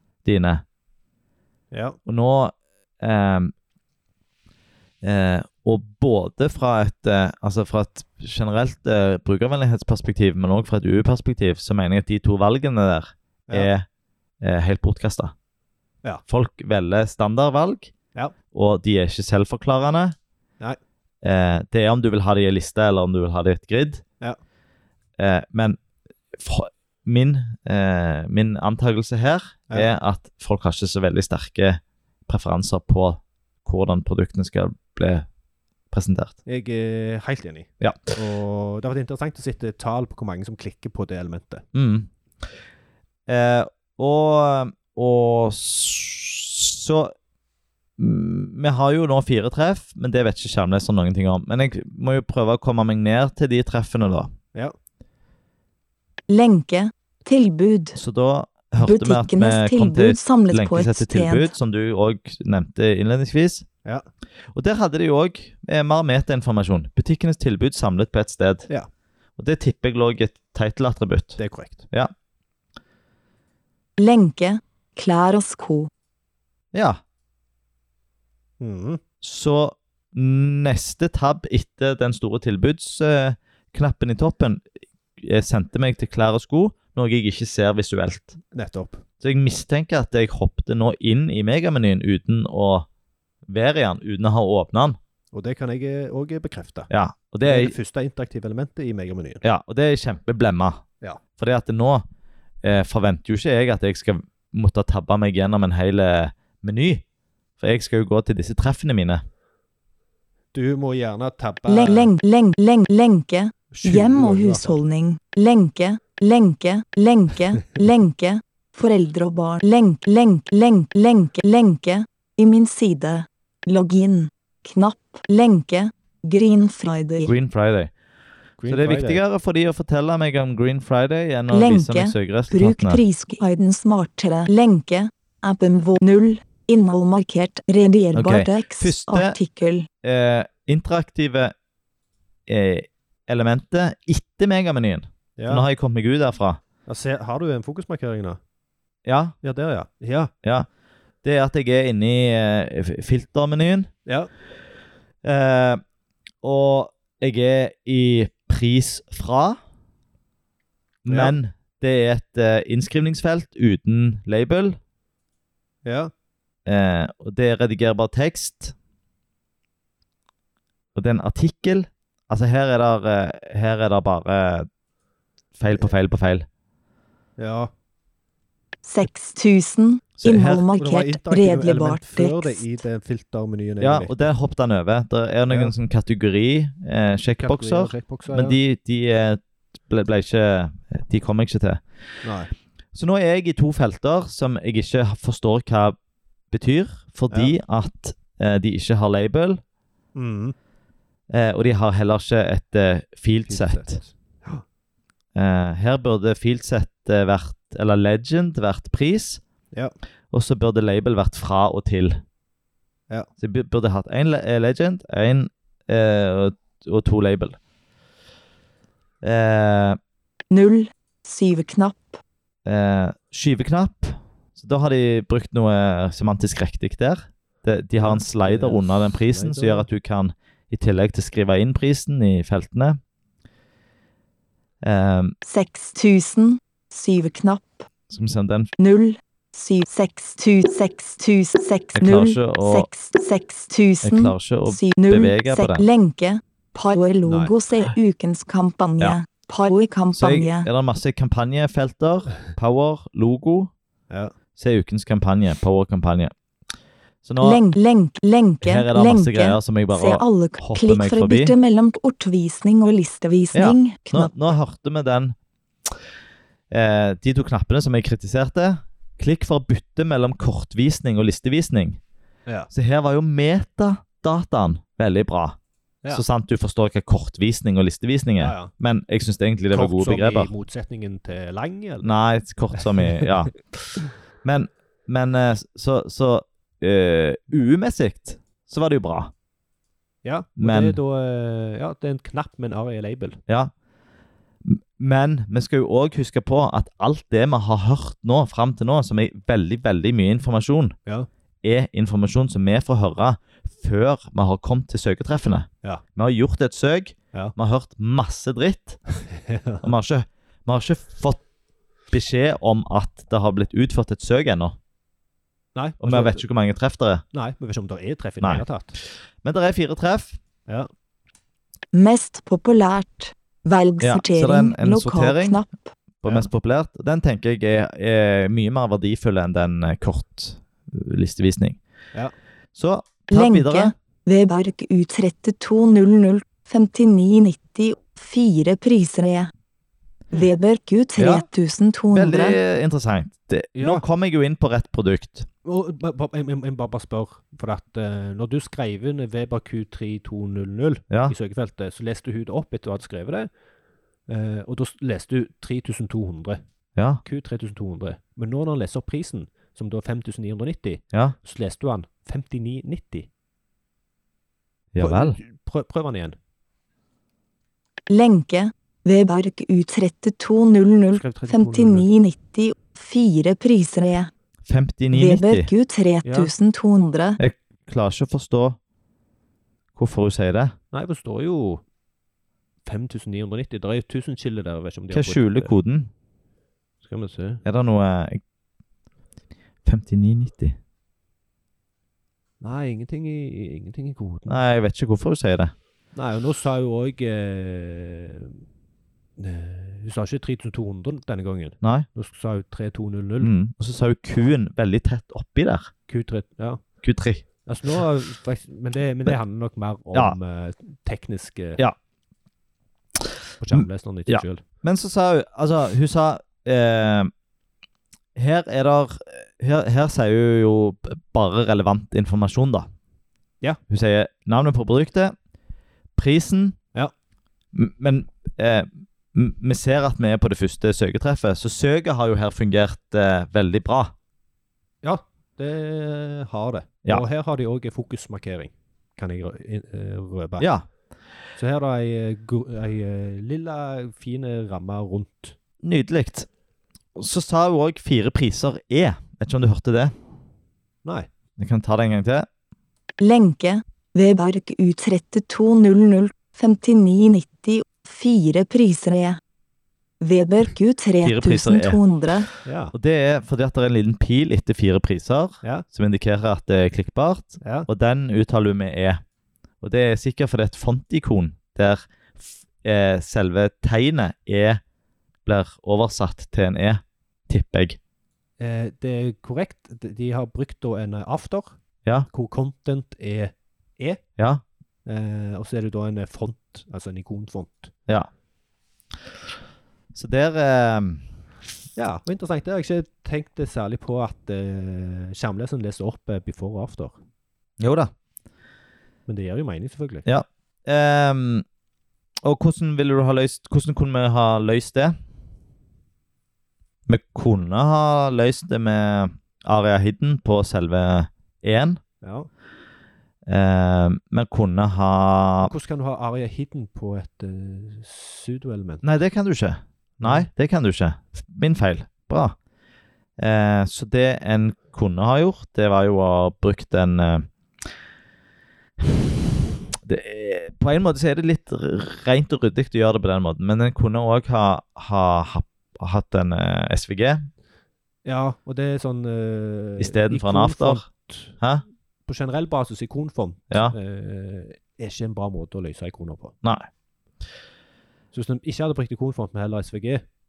dine. Mm. ja. Og nå eh, eh, Og både fra et, eh, altså fra et generelt eh, brukervennlighetsperspektiv, men òg fra et UE-perspektiv, så mener jeg at de to valgene der Ja. er eh, helt bortkasta. Ja. Folk velger standardvalg, Ja. og de er ikke selvforklarende. Nei. Eh, det er om du vil ha det i en liste, eller om du vil ha det i et grid. Ja. Eh, men fra- min, eh, min antakelse her Ja. er at folk har ikke så veldig sterke preferanser på hvordan produktene skal bli presentert. Jeg er helt enig. Ja. Og det har vært interessant å sitte tall på hvor mange som klikker på det elementet. Mm. Eh, og, og s- så mm, Vi har jo nå fire treff, men det vet ikke skjermleseren noen ting om. Men jeg må jo prøve å komme meg ned til de treffene, da. Lenke. Tilbud. Så da hørte vi at vi Butikkenes kom til tilbud samlet på et lenkesett til sted. tilbud, som du òg nevnte innledningsvis. Ja. Og der hadde de òg mer metainformasjon. Butikkenes tilbud samlet på ett sted. Ja. Og det tipper jeg lå i et tittelattributt. Det er korrekt. Lenke. Klær og sko. Ja. Mhm. Så neste tab etter den store tilbudsknappen i toppen eh, sendte meg til klær og sko, noe jeg ikke ser visuelt. Nettopp. Så jeg mistenker at jeg hoppet nå inn i megamenyen uten å være i den, uten å ha åpna den. Og det kan jeg òg bekrefte. Ja, og Det det er er det første interaktive elementet i megamenyen. Ja, og det er kjempeblemma. Ja. Fordi at nå eh, forventer jo ikke jeg at jeg skal måtte tabbe meg gjennom en hel eh, meny. For jeg skal jo gå til disse treffene mine. Du må gjerne tabbe Lenk, lenk, lenk, lenk, lenke. 20 Hjem og ganger, altså. husholdning. Lenke, lenke, lenke, lenke. Foreldre og barn. Lenk, lenk, lenk, lenke, lenke. I min side. Logg inn. Knapp. Lenke. Green Friday. Green Friday. Green så det er Friday. viktigere for de å fortelle meg om Green Friday enn å Lenke. vise meg Bruk søkeresultatene. prisguiden smartere. Lenke. Appen vår. Null. Innhold markert. Redierbar Ok, tekst. første- Artikkel. Eh, interaktive eh, elementet etter megamenyen. For Nå Ja. har jeg kommet meg ut derfra. Ja, se, har du en fokusmarkering nå? Ja, Ja, der, ja. Ja. det er at jeg er inne i eh, f- filtermenyen. ja. Eh, og jeg er i pris fra. Men det er et eh, innskrivningsfelt uten label. ja. Eh, og det er redigerbar tekst. Og det er en artikkel. Altså, her er det, eh, her er det bare feil på feil på feil. ja. 6000. Så Innhold her, Og det var markert. interaktive Redeligbar element før det tekst. i den filtermenyen. ja, egentlig. og der hoppet han over. Det er noen Ja. sånn kategori, eh, Kategorier og sjekkbokser, sjekkbokser, ja. men de, de eh, ble, ble ikke De kom jeg ikke til. Nei. Så nå er jeg i to felter som jeg ikke forstår hva betyr, fordi at eh, de ikke har label, Mm. eh, og de har heller ikke et eh, fieldset. Fieldset. Eh, her burde fieldset eh, vært, eller legend, vært pris. Ja. Og så burde label vært fra og til. Ja. Så jeg bu- burde hatt én le eh, legend, én eh, og, og to label. Eh, Null. Syverknapp. eh, skyveknapp. Så da har de brukt noe semantisk riktig der. De, de har en slider under den prisen som gjør at du kan, i tillegg til å skrive inn prisen i feltene eh, 6000. Syverknapp. Skal vi se om den 0, 7, 6, 2, 6, 2, 6, Jeg klarer 0, ikke å- 6, 6, Jeg 000, klarer ikke å 7, 0, bevege på 6, den. lenke, power-logo, se ukens kampanje, Ja. Så jeg, power-kampanje, er det masse kampanjefelter. Power, logo. Ja. Se ukens kampanje. Power-kampanje. Så nå lenk, lenk, lenke, Her er det masse lenke, greier som jeg se bare alle, hopper klikk meg for å forbi. bytte mellom ortvisning og listevisning, Nå, knapp, nå hørte vi den eh, De to knappene som jeg kritiserte. Klikk for å bytte mellom kortvisning og listevisning. Ja. Så her var jo metadataen veldig bra. Ja. Så sant du forstår hva kortvisning og listevisning Ja, er. ja. Men jeg syns egentlig det var Kort gode begreper. Som i motsetningen til lang, eller? Nei, kort som i Ja. Men, men eh, så, så eh, uumessig så var det jo bra. Ja, og Men- det er da eh, Ja, det er en knapp med en ARIA-label. Ja. M- Men vi skal jo òg huske på at alt det vi har hørt nå fram til nå, som er veldig, veldig mye informasjon, Ja. er informasjon som vi får høre før vi har kommet til søketreffene. Ja. Vi har gjort et søk, Ja. vi har hørt masse dritt, og vi har ikke, vi har ikke fått beskjed om at det har blitt utført et søk ennå. Nei, altså, Og vi vet ikke hvor mange treff det er. Nei, vi vet ikke om det er treff i det Nei. hele tatt. Men det er fire treff. Ja. mest populært, velg Ja, så det er sortering, en- en lokal sortering. knapp, på Ja. mest populært. Den tenker jeg er, er mye mer verdifull enn den eh, kort eh, listevisning. Ja. Så ta Lenke. videre. Veberg U3200 5990 4 priser E. Veberg Veldig U3200 eh, interessant. Det, Ja. Nå kom jeg jo inn på rett produkt. Og ba- ba- jeg jeg- jeg bare, bare spør, for at eh, når du skrev inn Weber Q3200 Ja. i søkefeltet, så leste hun det opp etter du hadde skrevet det, eh, og da s- leste du 3200. Ja, Q3200. Men nå når han leser opp prisen, som da er 5990, ja. så leste du han 5990. Ja vel. Prøv, prøv han igjen. lenke. Veberg U3200 Skrev 3200. 5990 4 priser E. Veberg 59,90. U3200 Klarer ikke å forstå hvorfor hun sier det. Nei, det står jo 5990. Det er jo 1000 skille der. jeg Vet ikke om de Hva brukt skjuler det. koden? Skal vi se. Er det noe eh, 59,90? Nei, ingenting i, ingenting i koden. Nei, jeg vet ikke hvorfor hun sier det. Nei, og nå sa jo òg eh, eh, Hun sa ikke 3200 denne gangen. Nei. Nå sa hun 3200. Mm. Og så sa hun Q-en veldig tett oppi der. Q3 Ja. Q3. Altså nå, faktisk- men, det, men det handler nok mer om Ja. eh, tekniske Ja. På skjermleseren ikke Ja. selv. Men så sa hun Altså, hun sa eh, Her er der her, her sier hun jo bare relevant informasjon, da. Ja. Hun sier navnet på produktet, prisen Ja. M- Men eh, m- vi ser at vi er på det første søketreffet, så søket har jo her fungert eh, veldig bra. Det har det. Ja. Og her har de òg fokusmarkering, kan jeg rø- in- eh, røpe. Ja. Så her er det ei, eh, gro- ei eh, lilla, fin ramme rundt. Nydelig. Så sa hun òg fire priser er. Vet ikke om du hørte det? Nei. Jeg kan ta det en gang til. Lenke, Veberg U3200, 5990, fire priser E. Veberg Fire priser E. U3200, Ja. Og Det er fordi at det er en liten pil etter fire priser Ja. som indikerer at det er klikkbart, Ja. og den uttaler hun med E. Og Det er sikkert fordi det er et fontikon der f- eh, selve tegnet E blir oversatt til en E, tipper jeg. Eh, det er korrekt. De- De har brukt da en eh, after, Ja. hvor content er E, Ja, eh, og så er det da en eh, font, altså en ikonfont. ja. Så der eh, Ja, og interessant. Det har jeg ikke tenkt det særlig på at eh, skjermleseren leser opp eh, before og after. Jo da. Men det gir jo mening, selvfølgelig. Ehm, og hvordan ville du ha løst Hvordan kunne vi ha løst det? Vi kunne ha løst det med Aria Hidden på selve E-en. Ja. Ehm, vi kunne ha Hvordan kan du ha Aria Hidden på et eh, pseudo-element? Nei, det kan du ikke. Nei, det kan du ikke. Min feil. Bra. Eh, så det en kunne ha gjort, det var jo å ha brukt en eh, det er, På en måte så er det litt r- rent og ryddig å gjøre det på den måten, men en kunne òg ha, ha, ha, hatt en eh, SVG Ja, og det er sånn uh, istedenfor en after. Hæ? På generell basis, ikonfont Ja. eh, er ikke en bra måte å løse ikoner på. Nei. Så hvis de ikke hadde brukt ikonfont, men heller SVG,